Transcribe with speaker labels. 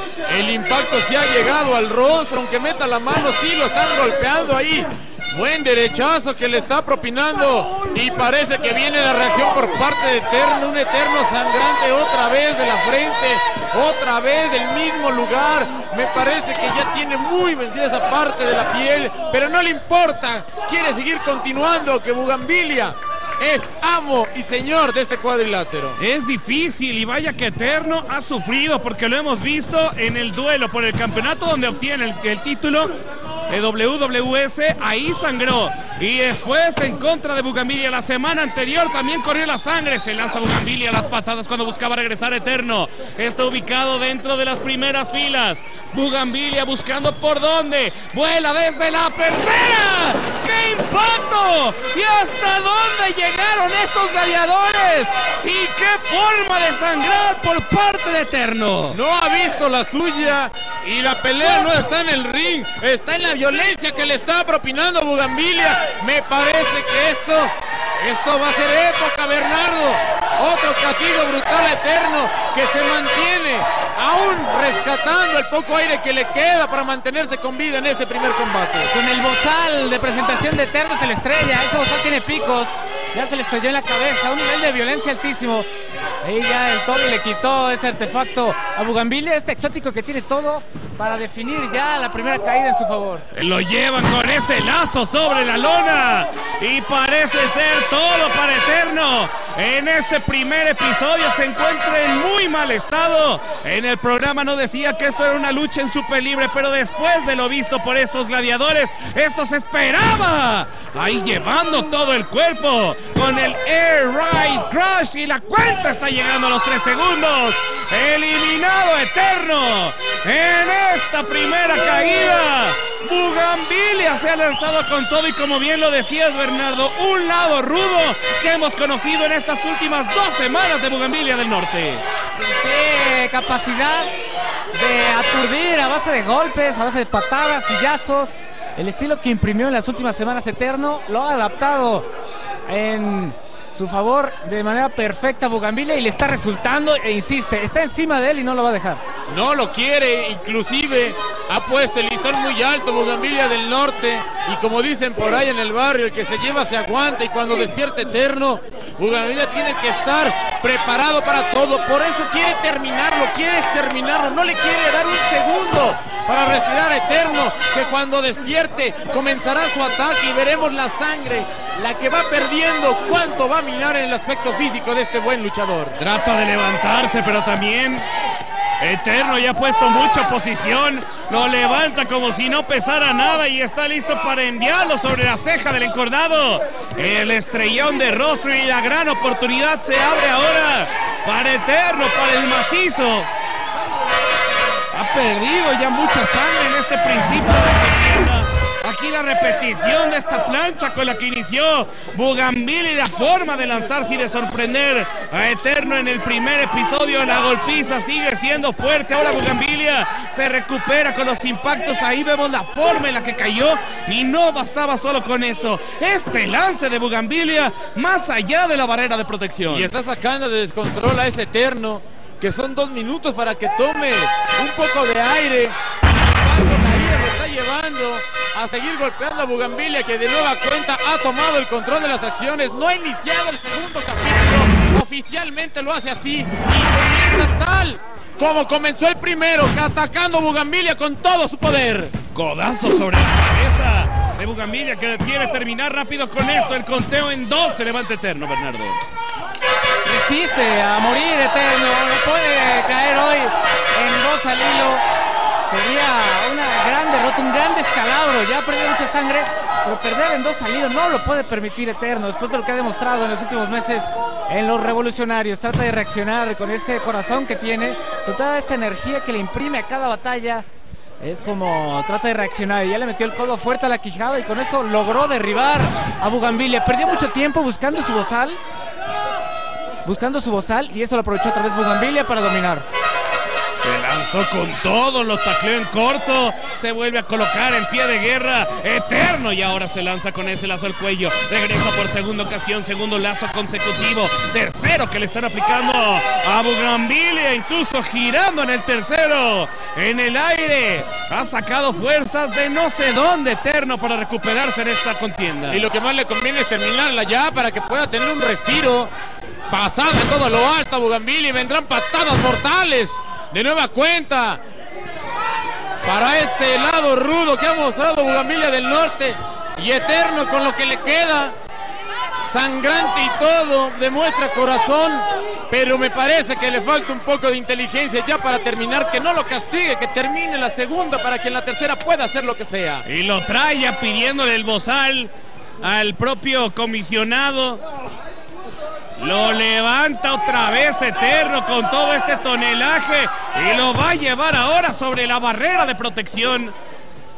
Speaker 1: El impacto sí ha llegado al rostro, aunque meta la mano, sí lo están golpeando ahí. Buen derechazo que le está propinando y parece que viene la reacción por parte de Eterno, un Eterno sangrante otra vez de la frente, otra vez del mismo lugar. Me parece que ya tiene muy vencida esa parte de la piel, pero no le importa, quiere seguir continuando que Bugambilia es amo y señor de este cuadrilátero.
Speaker 2: Es difícil y vaya que Eterno ha sufrido porque lo hemos visto en el duelo por el campeonato donde obtiene el, título de WWS, ahí sangró. Y después en contra de Bugambilia la semana anterior también corrió la sangre. Se lanza Bugambilia a las patadas cuando buscaba regresar Eterno. Está ubicado dentro de las primeras filas. Bugambilia buscando por dónde. Vuela desde la tercera. ¡Qué impacto! ¿Y hasta dónde llegaron estos gladiadores? ¿Y qué forma de sangrar por parte de Eterno?
Speaker 1: No ha visto la suya y la pelea no está en el ring, está en la violencia que le está propinando Bugambilia. Me parece que esto, esto va a ser época, Bernardo. Otro castigo brutal eterno que se mantiene aún rescatando el poco aire que le queda para mantenerse con vida en este primer combate.
Speaker 3: Con el bozal de presentación de Eterno se le estrella, ese bozal tiene picos, ya se le estrelló en la cabeza, un nivel de violencia altísimo. Ahí ya el Toby le quitó ese artefacto a Bugambilia, este exótico que tiene todo para definir ya la primera caída en su favor.
Speaker 2: Lo llevan con ese lazo sobre la lona y parece ser todo para Eterno. En este primer episodio se encuentra en muy mal estado. En el programa no decía que esto era una lucha en super libre, pero después de lo visto por estos gladiadores, esto se esperaba. Ahí llevando todo el cuerpo con el Air Ride Crush y la cuenta está llegando a los tres segundos. Eliminado Eterno en esta primera caída. Bugambilia se ha lanzado con todo y como bien lo decías Bernardo, un lado rudo que hemos conocido en estas últimas dos semanas de Bugambilia del Norte.
Speaker 3: Qué capacidad de aturdir a base de golpes, a base de patadas, sillazos. El estilo que imprimió en las últimas semanas Eterno lo ha adaptado en su favor de manera perfecta Bugambilia y le está resultando e insiste, está encima de él y no lo va a dejar.
Speaker 1: No lo quiere, inclusive ha puesto el listón muy alto Bugambilia del Norte y como dicen por ahí en el barrio, el que se lleva se aguanta y cuando despierta eterno, Bugambilia tiene que estar preparado para todo, por eso quiere terminarlo, quiere terminarlo, no le quiere dar un segundo para respirar eterno, que cuando despierte comenzará su ataque y veremos la sangre, la que va perdiendo, cuánto va a minar en el aspecto físico de este buen luchador.
Speaker 2: Trata de levantarse, pero también Eterno ya ha puesto mucha posición. Lo levanta como si no pesara nada y está listo para enviarlo sobre la ceja del encordado. El estrellón de rostro y la gran oportunidad se abre ahora para Eterno, para el macizo. Ha perdido ya mucha sangre en este principio de. Aquí la repetición de esta plancha con la que inició Bugambil y la forma de lanzarse y de sorprender a Eterno en el primer episodio. La golpiza sigue siendo fuerte. Ahora Bugambilia se recupera con los impactos. Ahí vemos la forma en la que cayó y no bastaba solo con eso. Este lance de Bugambilia más allá de la barrera de protección.
Speaker 1: Y está sacando de descontrol a ese Eterno, que son dos minutos para que tome un poco de aire. Llevando a seguir golpeando a Bugambilia, que de nueva cuenta ha tomado el control de las acciones. No ha iniciado el segundo capítulo. Oficialmente lo hace así y comienza tal como comenzó el primero, atacando a Bugambilia con todo su poder.
Speaker 2: Codazo sobre la cabeza de Bugambilia que quiere terminar rápido con eso. El conteo en dos se levanta eterno, Bernardo.
Speaker 3: Resiste a morir eterno, no puede caer hoy en dos al hilo. Sería una gran derrota, un gran descalabro. Ya perdió mucha sangre, pero perder en dos salidos no lo puede permitir Eterno. Después de lo que ha demostrado en los últimos meses en los revolucionarios, trata de reaccionar con ese corazón que tiene, con toda esa energía que le imprime a cada batalla. Es como trata de reaccionar. Ya le metió el codo fuerte a la quijada y con eso logró derribar a Bugambilia. Perdió mucho tiempo buscando su bozal. Buscando su bozal y eso lo aprovechó otra vez Bugambilia para dominar.
Speaker 2: Se lanzó con todo, lo tacleó en corto, se vuelve a colocar en pie de guerra, eterno y ahora se lanza con ese lazo al cuello, regresa por segunda ocasión, segundo lazo consecutivo, tercero que le están aplicando a Bugambilia, incluso girando en el tercero, en el aire, ha sacado fuerzas de no sé dónde eterno para recuperarse en esta contienda.
Speaker 1: Y lo que más le conviene es terminarla ya para que pueda tener un respiro. Pasada todo lo alto a Bugambilia vendrán patadas mortales. De nueva cuenta. Para este lado rudo que ha mostrado Bugambilia del Norte. Y eterno con lo que le queda. Sangrante y todo. Demuestra corazón. Pero me parece que le falta un poco de inteligencia ya para terminar. Que no lo castigue. Que termine la segunda para que en la tercera pueda hacer lo que sea.
Speaker 2: Y lo trae pidiéndole el bozal al propio comisionado. Lo levanta otra vez Eterno con todo este tonelaje y lo va a llevar ahora sobre la barrera de protección.